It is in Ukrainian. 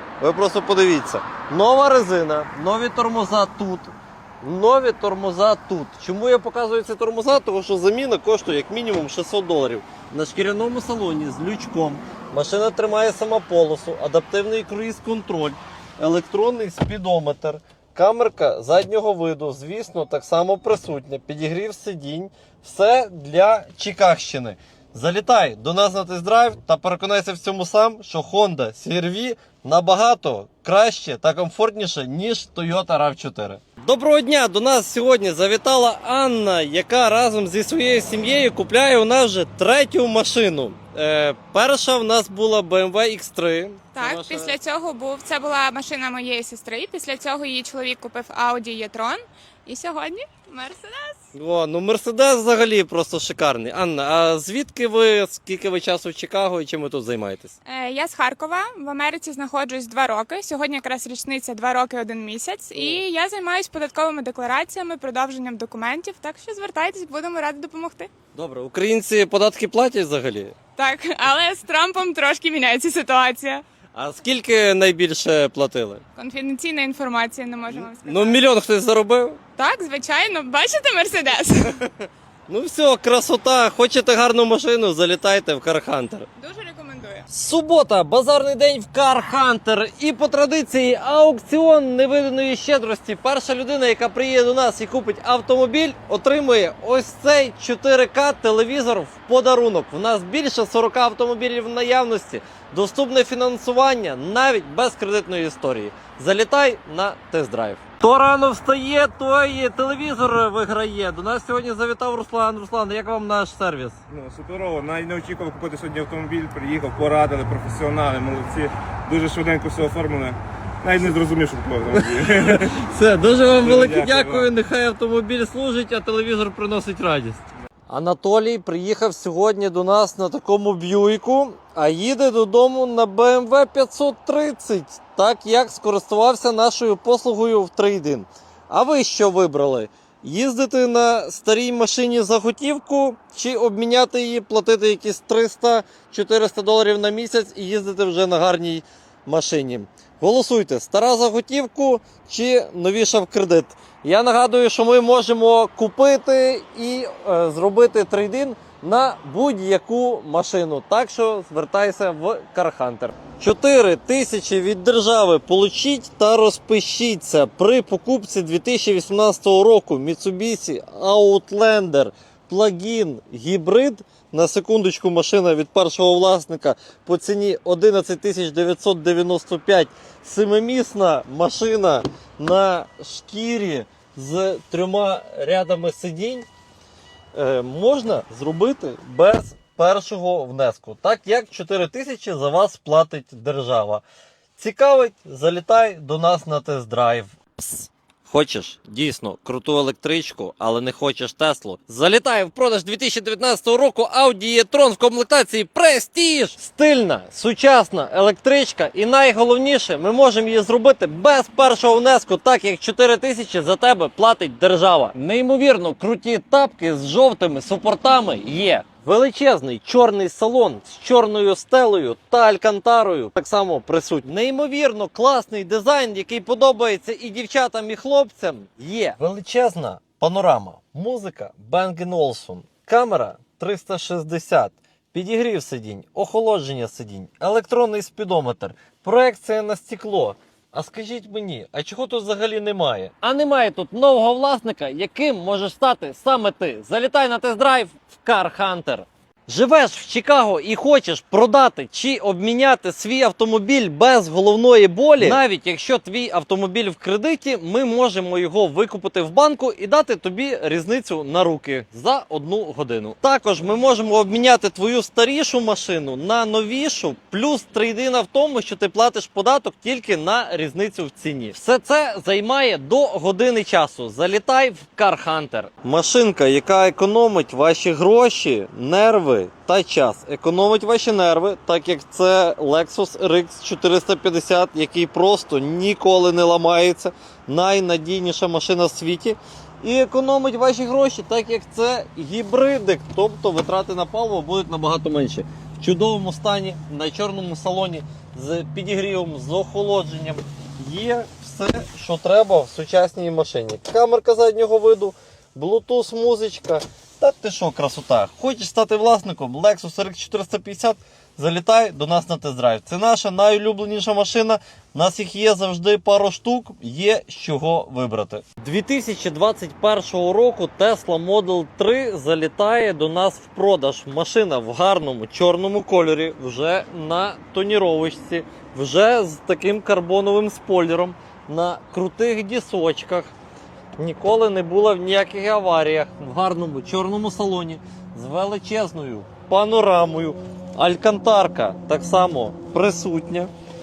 Ви просто подивіться. Нова резина, нові тормоза тут. Нові тормоза тут. Чому я показую ці тормоза? Тому що заміна коштує як мінімум 600 доларів. На шкіряному салоні з лючком. Машина тримає самополосу, адаптивний круїз-контроль, електронний спідометр, камерка заднього виду, звісно, так само присутня, підігрів сидінь. Все для Чикагщини. Залітай до нас на тест-драйв та переконайся в цьому сам, що Honda CR-V набагато краще та комфортніше, ніж Toyota RAV4. Доброго дня! До нас сьогодні завітала Анна, яка разом зі своєю сім'єю купляє у нас вже третю машину. Е, перша в нас була BMW X3. Так, наша... після цього був це була машина моєї сестри. Після цього її чоловік купив Audi e-tron. І сьогодні Mercedes. О, ну Мерседес взагалі просто шикарний. Анна, а звідки ви, скільки ви часу в Чикаго і чим ви тут займаєтесь? Е, Я з Харкова в Америці знаходжусь два роки. Сьогодні якраз річниця два роки один місяць. І я займаюся податковими деклараціями, продовженням документів. Так що звертайтесь, будемо раді допомогти. Добре, українці податки платять взагалі? Так, але з Трампом трошки міняється ситуація. А скільки найбільше платили? Конфіденційна інформація не можу вам сказати. Ну, мільйон хтось заробив. Так, звичайно, бачите Мерседес? Ну все, красота. Хочете гарну машину, залітайте в Hunter. Дуже рекомендую. Субота, базарний день в Car Hunter. І по традиції аукціон невиданої щедрості. Перша людина, яка приїде до нас і купить автомобіль, отримує ось цей 4К телевізор в подарунок. У нас більше 40 автомобілів в наявності. Доступне фінансування навіть без кредитної історії. Залітай на тест-драйв. Хто рано встає, той телевізор виграє. До нас сьогодні завітав Руслан. Руслан, як вам наш сервіс? Ну, суперово, навіть не очікував купити сьогодні автомобіль, приїхав, порадили, професіонали, молодці. Дуже швиденько все оформили. Навіть не зрозумів, що купив автомобіль. Все, дуже вам велике дякую. Нехай автомобіль служить, а телевізор приносить радість. Анатолій приїхав сьогодні до нас на такому б'юйку, а їде додому на BMW 530, так як скористувався нашою послугою в трейдин. А ви що вибрали? Їздити на старій машині за готівку чи обміняти її, платити якісь 300-400 доларів на місяць і їздити вже на гарній машині? Голосуйте, стара за готівку чи новіша в кредит. Я нагадую, що ми можемо купити і е, зробити трейдин на будь-яку машину. Так що звертайся в CarHunter. 4 тисячі від держави получіть та розпишіться при покупці 2018 року Mitsubishi Outlander плагін гібрид. На секундочку, машина від першого власника по ціні 11 995. Семимісна машина на шкірі з трьома рядами сидінь можна зробити без першого внеску, так як 4 тисячі за вас платить держава. Цікавить, залітай до нас на тест-драйв. Хочеш дійсно круту електричку, але не хочеш Теслу? Залітає в продаж 2019 року Audi e-tron в комплектації Prestige! Стильна, сучасна електричка, і найголовніше, ми можемо її зробити без першого внеску, так як 4 тисячі за тебе платить держава. Неймовірно круті тапки з жовтими супортами є. Величезний чорний салон з чорною стелею та алькантарою так само присутній. Неймовірно класний дизайн, який подобається і дівчатам, і хлопцям. Є величезна панорама, музика Bang Olufsen, камера 360, підігрів сидінь, охолодження сидінь, електронний спідометр, проекція на стекло. А скажіть мені, а чого тут взагалі немає? А немає тут нового власника, яким можеш стати саме ти. Залітай на тест-драйв в Car Hunter. Живеш в Чикаго і хочеш продати чи обміняти свій автомобіль без головної болі, навіть якщо твій автомобіль в кредиті, ми можемо його викупити в банку і дати тобі різницю на руки за одну годину. Також ми можемо обміняти твою старішу машину на новішу, плюс трейдина в тому, що ти платиш податок тільки на різницю в ціні. Все це займає до години часу. Залітай в Car Hunter. Машинка, яка економить ваші гроші, нерви та час. Економить ваші нерви, так як це Lexus RX 450, який просто ніколи не ламається. Найнадійніша машина в світі. І економить ваші гроші, так як це гібридик, тобто витрати на паливо будуть набагато менші. В чудовому стані, на чорному салоні, з підігрівом, з охолодженням. Є все, що треба в сучасній машині. Камерка заднього виду, Bluetooth музичка. Та ти що, красота? Хочеш стати власником Lexus RX 450? Залітай до нас на тест-драйв. Це наша найулюбленіша машина. У нас їх є завжди пару штук, є з чого вибрати. 2021 року Tesla Model 3 залітає до нас в продаж. Машина в гарному чорному кольорі, вже на тоніровочці, вже з таким карбоновим спойлером, на крутих дісочках. Ніколи не була в ніяких аваріях в гарному чорному салоні з величезною панорамою. Алькантарка так само присутня.